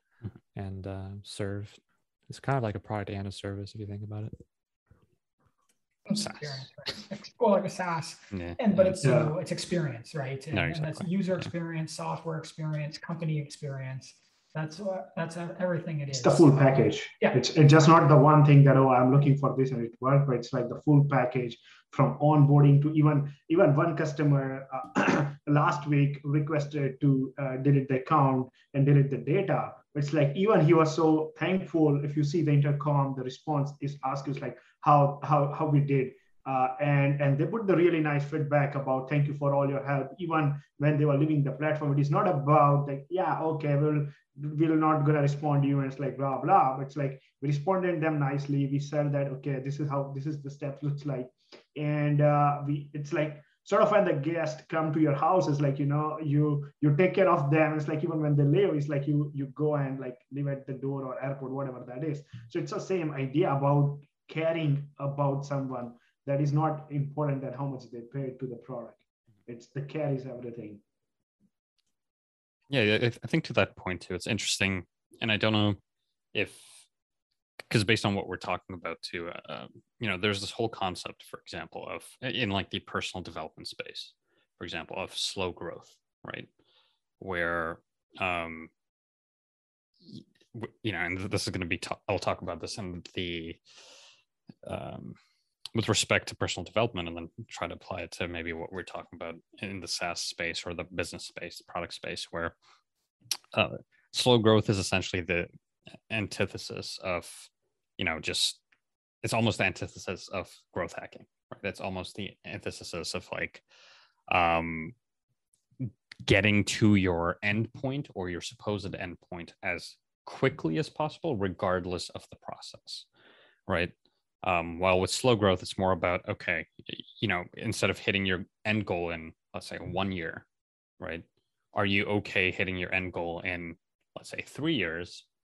mm-hmm. and uh, serve. It's kind of like a product and a service if you think about it experience, right? well, like a SaaS, yeah. and but it's yeah. so it's experience, right? And, no, exactly. and that's user experience, yeah. software experience, company experience. That's what that's everything it is. It's the full package. Yeah, it's, it's just not the one thing that oh I'm looking for this and it worked, but it's like the full package from onboarding to even even one customer uh, last week requested to uh, delete the account and delete the data. It's like even he was so thankful. If you see the intercom, the response is asked is like how how how we did. Uh, and and they put the really nice feedback about thank you for all your help even when they were leaving the platform it is not about like yeah okay we'll we're not gonna respond to you and it's like blah blah but it's like we responded them nicely we said that okay this is how this is the steps looks like and uh, we it's like sort of when the guests come to your house it's like you know you you take care of them. It's like even when they leave it's like you you go and like leave at the door or airport whatever that is. So it's the same idea about caring about someone that is not important that how much they pay to the product. It's the care is everything. Yeah, I think to that point too, it's interesting, and I don't know if because based on what we're talking about too, uh, you know, there's this whole concept, for example, of in like the personal development space, for example, of slow growth, right, where um, you know, and this is going to be, I'll talk about this in the um, with respect to personal development and then try to apply it to maybe what we're talking about in the SaaS space or the business space, product space, where uh, slow growth is essentially the antithesis of, you know, just it's almost the antithesis of growth hacking, right? It's almost the antithesis of like um, getting to your endpoint or your supposed endpoint as quickly as possible, regardless of the process, right? Um, while with slow growth, it's more about okay, you know, instead of hitting your end goal in let's say one year, right? Are you okay hitting your end goal in let's say three years,